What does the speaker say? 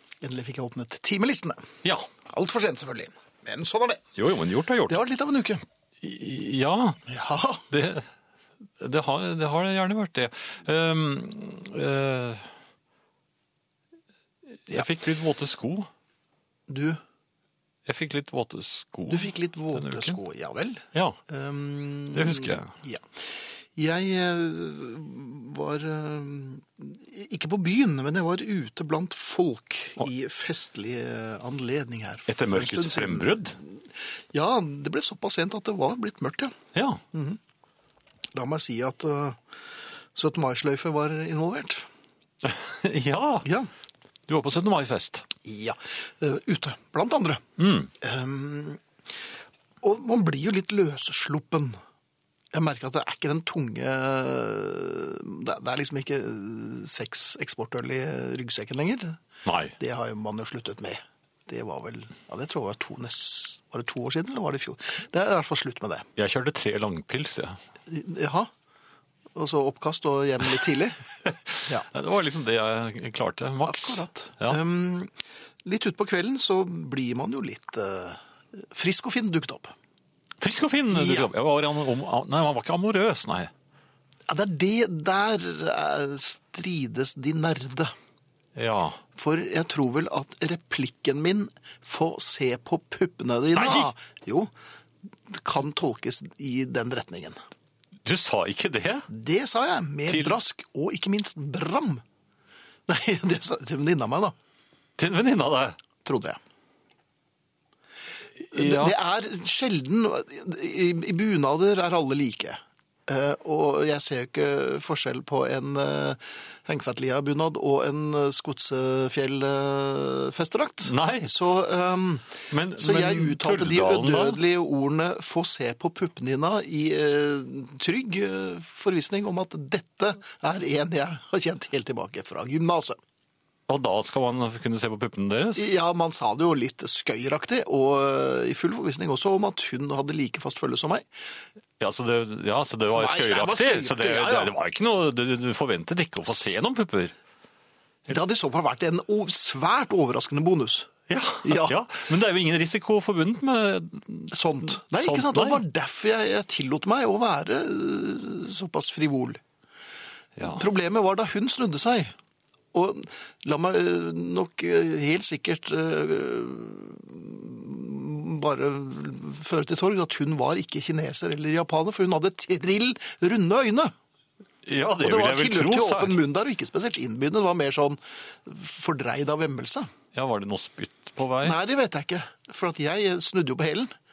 Endelig fikk jeg åpnet timelistene. Ja. Altfor sent, selvfølgelig. Men sånn er det. Jo, jo, men gjort er gjort. Det har vært litt av en uke. I- Ja, Ja, det, det, har, det har gjerne vært det. Ehm, eh, Ja. jeg fikk litt våte sko. du, Jeg fikk litt våte sko. du fikk litt Denne våte uken? sko. Ja vel. Ja, Um, det husker jeg. Ja. Jeg eh, var eh, ikke på byen, men jeg var ute blant folk i festlig eh, anledning her. for Etter en mørkets stund siden. frembrudd. Ja, det ble såpass sent at det var blitt mørkt, ja. Ja, La meg si at eh, 17. mai-sløyfe var involvert. Mm. ja. Ja. Du var på 17. mai-fest. Ja, eh, ute, blant andre. Um, og man blir jo litt løssluppen. Jeg merker at det er ikke den tunge Det det er liksom ikke seks eksportøl i eh, ryggsekken lenger. Nei. Det har jo man jo sluttet med. Det var vel ja, det tror jeg var to, nest, var det to år siden, eller var det i fjor? Det er i hvert fall slutt med det. Jeg kjørte tre langpils, jeg. Jaha. Og så oppkast og hjem litt tidlig. Ja. Det var liksom det jeg klarte, maks. Akkurat. Ja. Um, litt utpå kvelden så blir man jo litt eh, frisk og fin dukket opp. Frisk og fin! du Ja. kom. Jeg var, an- om, nei, han var ikke amorøs, nei. Ja, det er det der eh, strides de nerde. Ja. For jeg tror vel at replikken min 'få se på puppene dine' Nei! Jo, kan tolkes i den retningen. Du sa ikke det? Det sa jeg, med Til- brask og ikke minst bram. Nei, det sa til venninna mi, da. Til en venninne av deg? Trodde jeg. Ja. Det, det er sjelden I, i bunader er alle like. Eh, og jeg ser jo ikke forskjell på en uh, Hengfatlia-bunad og en uh, Skotsefjell-festerakt. Nei. Så, ehm, Men, så men jeg uttalte de Turdalen, da? udødelige ordene 'få se på puppene dine' i eh, trygg eh, forvissning om at dette er en jeg har kjent helt tilbake fra gymnaset. Og da skal man kunne se på puppene deres? Ja, man sa det jo litt skøyeraktig, og eh, i full forvisning også om at hun hadde like fast følge som meg. Ja, så det, ja, så det var Så nei, jeg var skøyeraktig? Så det, skøyeraktig, ja, ja. det var ikke noe du, du forventet ikke å få se noen pupper? Det hadde i så fall vært en o- svært overraskende bonus. Ja. Ja. Men det er jo ingen risiko forbundet med Sånt. Nei, Sånt, ikke sant? Og Det nei. var derfor jeg, jeg tillot meg å være eh, såpass frivol. ja. Problemet var da hun snudde seg. Og la meg eh, nok eh, helt sikkert eh, bare føre til torg at hun var ikke kineser eller japaner, for hun hadde trill runde øyne. ja, det, Og det vil var jeg vel tilløp tro. til sa jeg. åpen munn der, og ikke spesielt innbydende. Det var mer sånn fordreid av vemmelse. Ja, Var det noe spytt på vei? Nei, det vet jeg ikke. For at jeg snudde jo på hælen